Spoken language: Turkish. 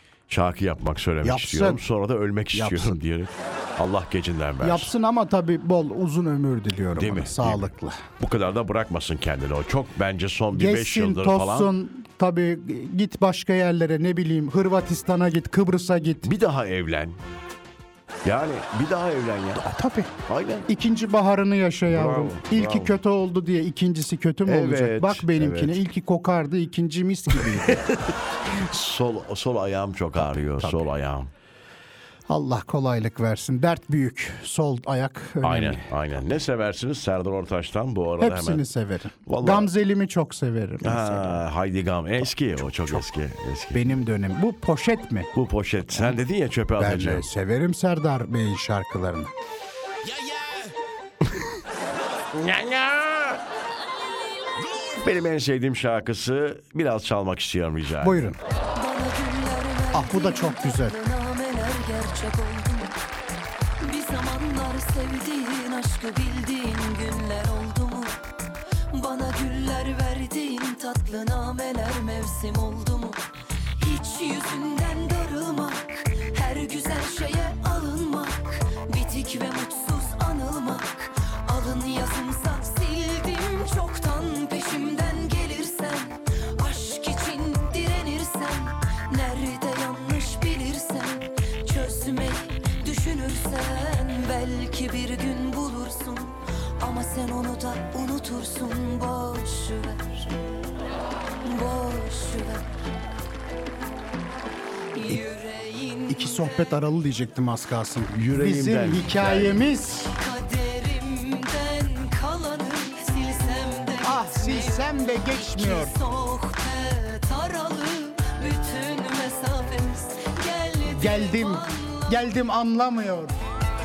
Şarkı yapmak söylemek Yapsın. istiyorum. Sonra da ölmek Yapsın. istiyorum diyerek. Allah gecinden versin. Yapsın ama tabii bol uzun ömür diliyorum. Değil ona, mi? Sağlıklı. Bu kadar da bırakmasın kendini. O çok bence son bir 5 Geçsin, yıldır falan. tozsun. Tabii git başka yerlere ne bileyim Hırvatistan'a git, Kıbrıs'a git. Bir daha evlen. Yani bir daha evlen ya. Tabii. Aynen. İkinci baharını yaşa yavrum. İlki bravo. kötü oldu diye ikincisi kötü mü Evet, olacak? Bak benimkine. evet. ilki kokardı, ikinci mis gibiydi. Sol sol ayağım çok ağrıyor. Sol ayağım. Allah kolaylık versin. Dert büyük. Sol ayak önemli. Aynen, aynen. Ne seversiniz Serdar Ortaç'tan bu arada Hepsini hemen? severim. Vallahi- Gamzelimi çok severim. Ha, Haydi Gam. Eski o çok, eski. eski. Benim dönem. Bu poşet mi? Bu poşet. Sen dedin ya çöpe Ben de atacağım. severim Serdar Bey'in şarkılarını. Benim en sevdiğim şarkısı biraz çalmak istiyorum rica ederim. Buyurun. Ah, bu da çok güzel. Nameler gerçek oldu. Bir zamanlar sevdiğin aşkı bildiğin günler oldu mu? Bana güller verdiğin tatlı nameler mevsim oldu mu? Hiç yüzünden darılmak, her güzel şeye alınmak, bitik ve mutsuz anılmak. Alın yazımsa sildim çoktan peşimden gelirsen, aşk için direnirsen, nerede yanlış bilirsen, çözmeyi düşünürsen belki bir gün bulursun. Ama sen onu da unutursun boş ver. Boş ver. Yüreğin İki sohbet aralı diyecektim az kalsın. Yüreğimden. Bizim hikayemiz. kaderimden kalanı silsem de Ah gitmiyor. silsem de geçmiyor. İki sohbet taralı bütün mesafemiz geldi. Geldim. Geldim anlamıyor.